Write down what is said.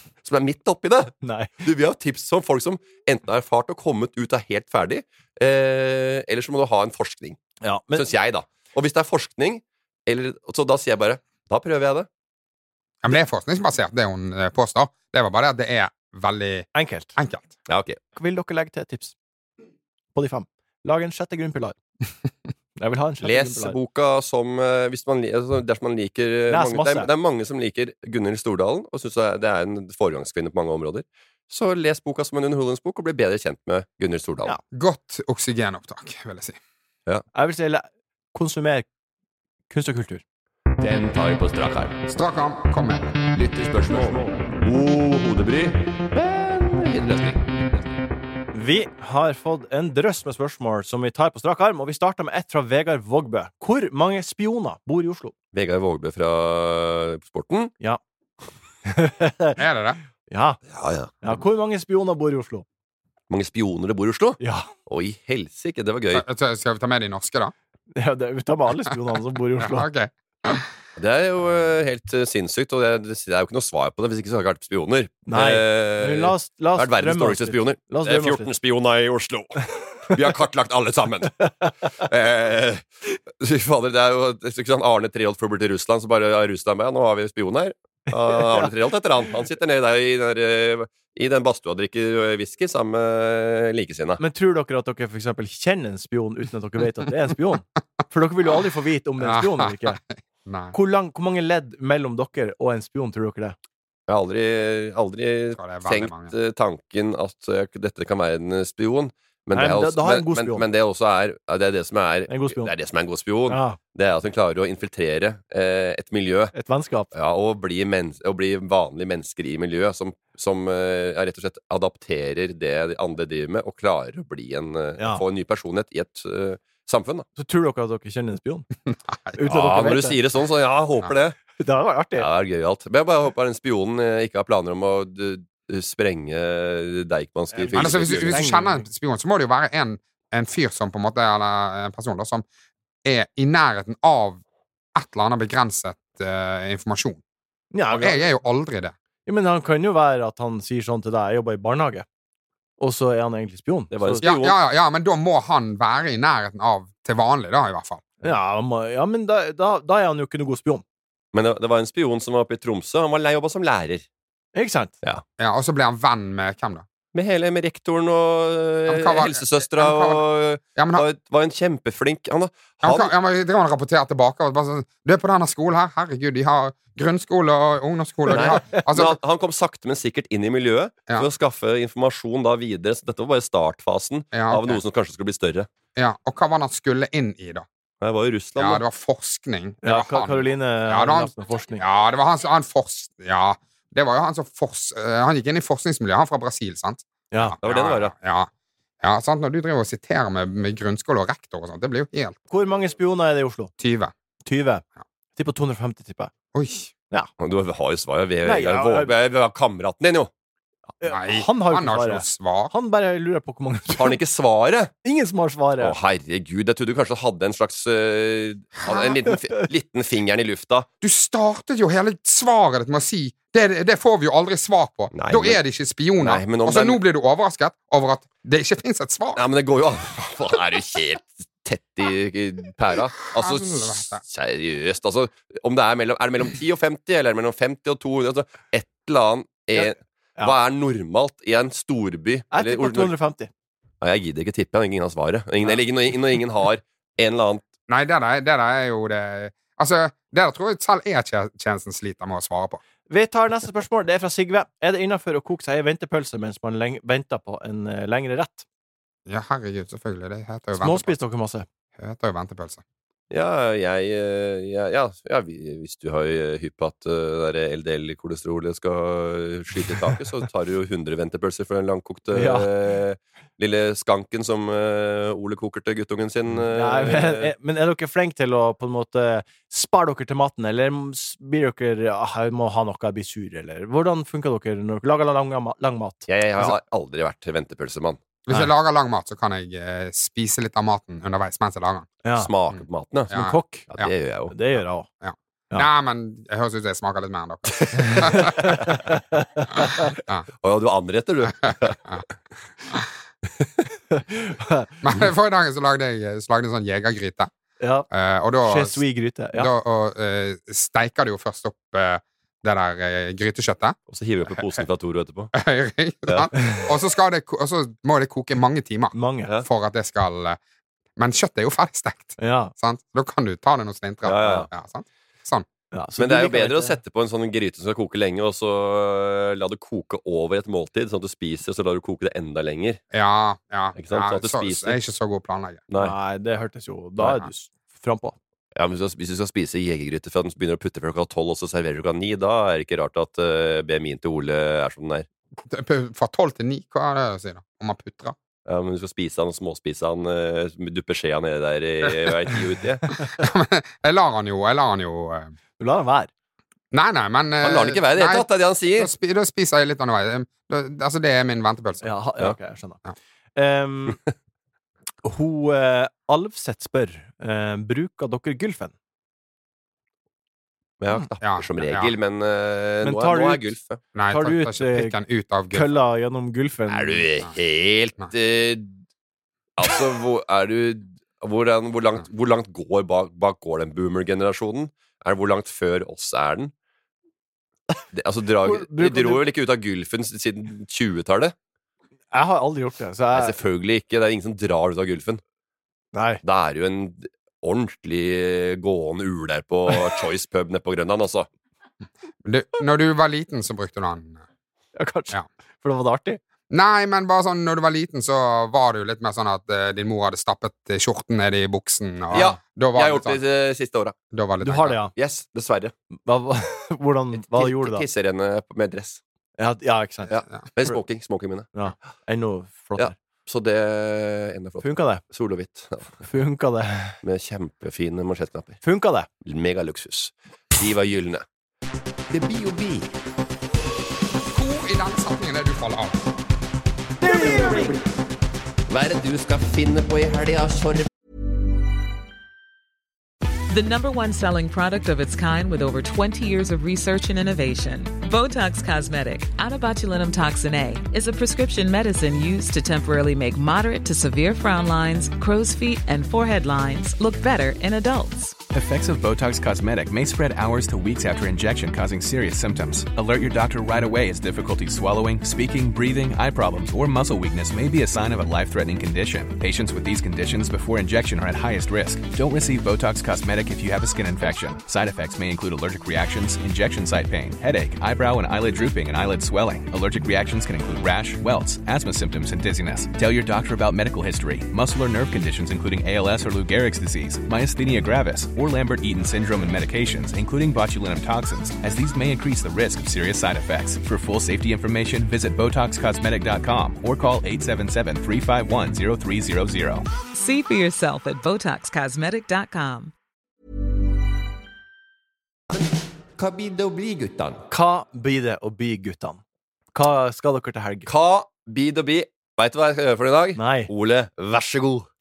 Som er midt oppi det. Nei. Du vil ha tips om folk som enten har erfart og kommet ut av helt ferdig, eh, eller så må du ha en forskning, Ja, men synes syns jeg, da. Og hvis det er forskning, eller, så da sier jeg bare Da prøver jeg det. Ja, men det er forskningsbasert, det hun eh, påstår. Det var bare det at det er veldig Enkelt. enkelt. Ja, ok. Vil dere legge til et tips på de fem? Lag en sjette grunnpilar. Jeg vil ha en sjette Les grunnpilar. boka som eh, hvis man, li- altså, Dersom man liker eh, Les mange, det, masse. er, det er mange som liker Gunhild Stordalen og syns det er en foregangskvinne på mange områder. Så les boka som en underholdningsbok og bli bedre kjent med Gunhild Stordalen. Ja. Godt oksygenopptak, vil jeg si. Jeg vil si le- konsumer kunst og kultur. Den tar vi på strak arm. Strak arm, kom med. Lyttespørsmål. God hodebry, men fin løsning. Vi har fått en drøss med spørsmål som vi tar på strak arm, og vi starter med ett fra Vegard Vågbø. Hvor mange spioner bor i Oslo? Vegard Vågbø fra eh, Sporten. Er det det? Ja, Ja, ja. ja hvor mange spioner bor i Oslo? Mange spioner det bor i Oslo? Ja, Å, i helsike, det var gøy. Ta- ta- Skal vi ta med de norske, da? ja det, Vi tar med alle spionene som bor i Oslo. Ja, ok. Det er jo eh, helt eh, sinnssykt, og det, det er jo ikke noe svar på det. Hvis ikke så har jeg ikke vært spioner. Nei, Eh, Men La oss, la det oss har vært verdens drømme oss dårligste litt. spioner. La oss Det er drømme oss 14 spioner i Oslo. Vi har kartlagt alle sammen. Eh, fy fader, det er jo det er ikke sånn Arne Treholt fløy til Russland, så bare ja, Russland med. Nå har vi spion her. Ah, Arne Treholt heter han. Han sitter nede der i den, der, eh, i den badstua og drikker eh, whisky sammen med likesinna. Men tror dere at dere for eksempel kjenner en spion uten at dere vet at det er en spion? For dere vil jo aldri få vite om det er en spion eller ikke. Nei. Hvor, lang, hvor mange ledd mellom dere og en spion tror dere det? er? Jeg har aldri, aldri Jeg tror det er veldig tenkt mange. eh, tanken at eh, dette kan være en eh, spion. Men Nei, det, er men da- også, da har en men, god men, spion. men det er også er, ja, det er det som er En god spion. Det er det som er en god spion. Ja, Det er at hun klarer å infiltrere eh, et miljø. et vennskap. Ja, og bli, mens, og bli vanlige mennesker i miljøet som, som eh, ja, rett og slett adapterer det de andre driver med, og klarer å bli en, eh, Ja. få en ny personlighet i et eh, samfunn. Da. Så tror dere at dere kjenner en spion? Uten at Ja, dere når vet du sier det sånn, så ja, jeg håper det. Det hadde vært artig. Ja, det er gøyalt. Men jeg bare håper den spionen eh, ikke har planer om å d sprenge Deichmanske Men altså, hvis, du- hvis du kjenner en spion, så må det jo være en, en fyr som på en måte Eller en person da, som er i nærheten av et eller annet begrenset eh, informasjon. Ja, Og jeg er jo aldri det. Ja, men han kan jo være at han sier sånn til deg, jeg jobber i barnehage, og så er han egentlig spion. Det var en Så- Ja, Spion. ja, ja, ja, men da må han være i nærheten av til vanlig, da, i hvert fall. ja, han må- ja, men da, da, da er han jo ikke noe god spion. Men det, det var en spion som var oppe i Tromsø. Han var lei jobba som lærer. Ikke sant? Ja, og så blir han venn med hvem, da? Med hele med rektoren og Ja, men hva eh, var- helsesøstera ja, men hva og Ja, men han, var, var en kjempeflink Han, han, han kan- ja, men jeg driver og rapporterer tilbake. Og bare sånn, du er på denne skolen her, herregud, de har grunnskole og ungdomsskole og de har, Men altså, han, han kom sakte, men sikkert inn i miljøet Ja. for å skaffe informasjon da videre. Så dette var bare startfasen ja, av ok. noe som kanskje skulle bli større. ja, Og hva var det han skulle inn i, da? Jeg var i Russland. Ja, da. det var forskning. Det Ja, var Ka- han. Karoline det var har han- lagt med forskning. Ja, det var han som han fors... Ja. Det var jo han som fors... eh, Han gikk inn i forskningsmiljøet, han fra Brasil, sant? Ja. det var det det var, ja. ja. ja. Ja, sant? Når du driver og siterer med, med grunnskole og rektor og sånt, det blir jo helt Hvor mange spioner er det i Oslo? 20. 20. Ja. Tipper 250, tipper jeg. Oi. Men Du har jo svaret. Vi, Nei, vi, ja, vi, vi, vi har kameraten din, jo! Nei, Eh, Han har jo ikke ikke noe svaret. svar. Han bare lurer på hvor mange Har han ikke svaret? Ingen som har Å, svaret. herregud. Jeg trodde du kanskje hadde en slags øh, hadde En liten, fi- liten fingeren i lufta. Du startet jo hele svaret ditt med å si det, det får vi jo aldri svar på. Nei, da men- er det ikke spioner. Nei, men om og så den- nå blir du overrasket over at det ikke fins et svar. Nei, men det går jo an. Faen, Er du helt tett i i pæra? Altså, Helvete. seriøst, altså. Om det er, mellom, er det mellom 10 og 50, eller er det mellom 50 og 200? Altså, et eller annet en, Ja. Hva er normalt i en storby? Jeg Eller, tipper Nor- 250. Nei, jeg gidder ikke tippe, ingen har svaret. Ingen, eller, ingen- når, når ingen har en eller annen Nei, det der, det der er jo det Altså, det der tror jeg selv E-tjenesten sliter med å svare på. Vi tar neste spørsmål. Det er fra Sigve. Er det innafor å koke seg ei ventepølse mens man leng venter på en eh, lengre rett? Ja, herregud, selvfølgelig. Det heter jo ventepølse. Småspis dere masse. Det heter jo ventepølse. Ja, jeg eh, Ja, ja, ja vi- hvis du har eh, hypp på at eh, det der LDL-kolesterolet skal eh, skyte i taket, så tar du jo 100 ventepølser for den langkokte Ja. eh, lille skanken som eh, Ole koker til guttungen sin. Mm, eh, Nei, men, er, men er dere flinke til å på en måte spare dere til maten, eller s- blir dere ah, 'Jeg må ha noe, jeg blir sur', eller Hvordan funker dere når dere lager lang, lang mat? jeg, jeg har aldri vært ventepølsemann. Hvis jeg Nei. lager lang mat, så kan jeg eh, spise litt av maten underveis mens jeg lager den. Ja, Mm. som Smaker på maten, ja. en Ja. kokk. Ja, det gjør jeg jo. Det gjør jeg òg. Ja. Nei, men jeg høres ut som jeg smaker litt mer enn dere. Å ja, du anretter, du. Men forrige dagen så lagde jeg eh, så lagde jeg en sånn jegergryte. ja. Eh, og da, Chesui gryte. da Ja. og, eh, steiker du jo først opp eh, det der eh, grytekjøttet. Og så hiver vi oppi posen fra Toro etterpå. Altså, Ikke sant? Og så skal det ko- og så må det koke mange timer Mange. Ja. for at det skal eh, Men kjøttet er jo ferdigstekt, Ja. sant? Da kan du ta det noen slintrer. Ja, ja, ja. sant? Sånn. så Men du det er jo liker bedre å ikke- sette på en sånn gryte som skal koke lenge, og så øh, la det koke over et måltid, sånn at du spiser, og så lar du koke det enda lenger. Ja, ja. Ikke sant? ja Så at du så, spiser. jeg er ikke så god å planlegge. Nei. Nei, det hørtes jo Da er du s- frampå. Ja, men hvis du skal- hvis du skal spise jegergryte fra den begynner å putte klokka tolv, og så serverer du klokka ni, da er det ikke rart at øh, BMI-en til Ole er som den er. Fra tolv til ni, hva er det å si, da? Om man putrer? Ja, men du skal spise han og småspise han, øh, duppe skjea nedi der i hva er ti uti. Jeg lar han jo, jeg lar han jo eh, Du lar den være. Nei, nei, men eh, Han lar det ikke være i det nei, hele tatt, det er det han Da, sier. spi, da spiser jeg litt underveis. Da, altså, det er min ventepølse. Ja, ha- ja ok, jeg skjønner. Ja. Ehm, hun eh, Alvseth spør eh, Bruker dere Gylfen. Men jeg har knapper Ja, som ja. regel, men, øh, Men nå, tar er, du nå ut- er gulf. ja. Nei, Tar tar, du eh, tar ut, ikke pikken ut av gulvet. Kølla gjennom Gylfen. Er du Nei. Nei. helt eh, Altså, hvor er du hvordan, hvor, langt, hvor langt går bak, bak går den boomer-generasjonen? Er det Hvor langt før oss er den? Det, altså, dra, Hvor- de bruker dro du- vel ikke ut av Gulfen s- siden 20-tallet? Jeg har aldri gjort det. Så Nei, jeg, selvfølgelig ikke. Det er ingen som drar ut av Gulfen. nei. Da er det jo en ordentlig eh, gående ul der på Choice pub nede på Grønland, altså. Du, når du var liten, så brukte du den. Ja, kanskje. Ja. For da var det artig. Nei, men bare sånn, når du var liten, så var du litt mer sånn at eh, din mor hadde stappet eh, skjorten ned i buksen. Og, Ja, da Jeg var har det gjort det litt sånn, de siste åra. da var det litt Du har sånn. det, ja. Yes, dessverre. Hva, hva, hvordan, hva gjorde du da? Tisser henne med dress. Ja, ja ikke sant. Ja. Med smoking. Smoking mine. Enda flottere. Så det enda flott. Funka det? Sol og hvitt. Ja. Funka det? Med kjempefine mansjettknapper. Funka det? Megaluksus. De var gylne. Det blir jo bi. Hvor i den setningen er det du faller av? Hva er det du skal finne på i helga, Sorve? The number one selling product of its kind with over 20 years of research and innovation. Botox Cosmetic, out of botulinum toxin A, is a prescription medicine used to temporarily make moderate to severe frown lines, crow's feet, and forehead lines look better in adults. Effects of Botox Cosmetic may spread hours to weeks after injection, causing serious symptoms. Alert your doctor right away as difficulty swallowing, speaking, breathing, eye problems, or muscle weakness may be a sign of a life threatening condition. Patients with these conditions before injection are at highest risk. Don't receive Botox Cosmetic if you have a skin infection. Side effects may include allergic reactions, injection site pain, headache, eyebrow and eyelid drooping, and eyelid swelling. Allergic reactions can include rash, welts, asthma symptoms, and dizziness. Tell your doctor about medical history, muscle or nerve conditions including ALS or Lou Gehrig's disease, myasthenia gravis, or Lambert-Eaton syndrome and medications, including botulinum toxins, as these may increase the risk of serious side effects. For full safety information, visit BotoxCosmetic.com or call 877-351-0300. See for yourself at BotoxCosmetic.com. Hva blir det å bli, guttan? Hva blir det å bli guttene? Hva skal dere til helg? Hva bid og bi? Veit du hva jeg skal gjøre for i dag? Nei. Ole, vær så god.